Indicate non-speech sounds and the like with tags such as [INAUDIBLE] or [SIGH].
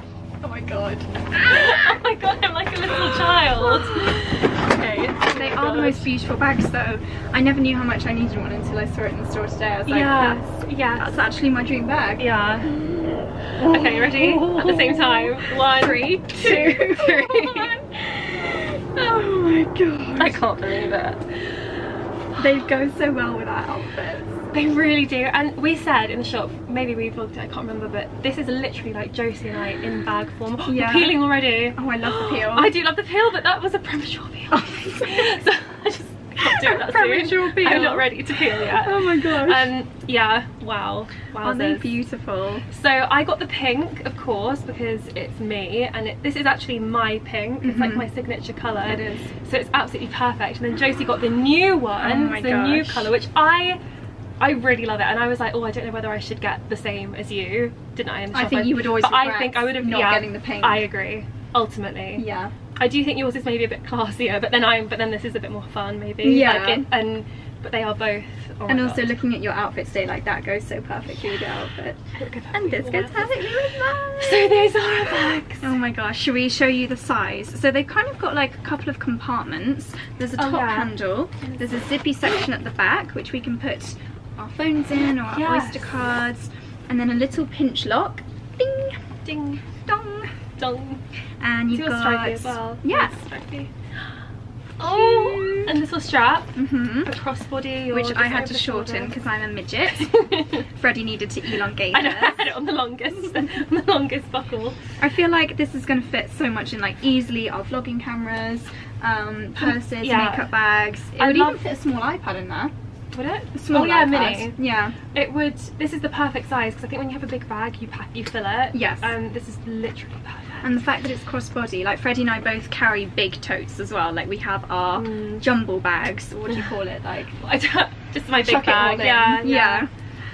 oh my god. [LAUGHS] oh my god, I'm like a little child. [LAUGHS] Are the most beautiful bags though. I never knew how much I needed one until I saw it in the store today. I was like, Yeah. that's, Yeah. that's actually my dream bag. Yeah. Okay, ready? At the same time. One, Three, two, three. Oh my god. I can't believe it. They go so well with our outfits. They really do. And we said in the shop, maybe we vlogged it, I can't remember, but this is literally like Josie and I in bag form. [GASPS] Yeah. The peeling already. Oh, I love the peel. [GASPS] I do love the peel, but that was a premature peel. [LAUGHS] so I just can't do that Premature soon. peel. I'm not ready to peel yet. Oh my gosh. Um, yeah, wow. Are they Wowzers. beautiful? So I got the pink, of course, because it's me, and it, this is actually my pink. It's like Mhm. my signature colour. It is. So it's absolutely perfect. And then Josie got the new one, Oh my the new colour, which I I really love it. And I was like, oh, I don't know whether I should get the same as you, didn't I? I think you would always But I think I would have not yeah, getting the pink. I agree. Ultimately, Yeah. I do think yours is maybe a bit classier, but then I'm but then this is a bit more fun, maybe. Yeah. Like it, and but they are both. oh and also God. looking at your outfit today, like that goes so perfectly with your outfit. Look at that And this goes perfectly with mine. So those are our bags. Oh my gosh, should we show you the size? So they've kind of got like a couple of compartments. There's a Oh, top yeah. handle, there's a zippy section at the back which we can put our phones in or our Yes. Oyster cards, and then a little pinch lock. Ding, Ding dong. dong. And you've got stripy as well. Yeah. It's stripy. Oh, and this little strap, hmm a crossbody, or Which I had to shorten because I'm a midget. [LAUGHS] Freddie needed to elongate I know, I had it on the longest, [LAUGHS] on the longest buckle. I feel like this is going to fit so much in like easily our vlogging cameras, um, [LAUGHS] purses, Yeah. makeup bags. It I would love- even fit a small iPad in there. Would it? A small oh yeah, mini. Yeah. It would. This is the perfect size because I think when you have a big bag, you pack, you fill it. Yes. And this is literally perfect. And the fact that it's crossbody, like Freddie and I both carry big totes as well. Like we have our Mm. jumble bags, what do you [LAUGHS] call it? Like I don't, just my big chuck bag. in. Yeah, yeah.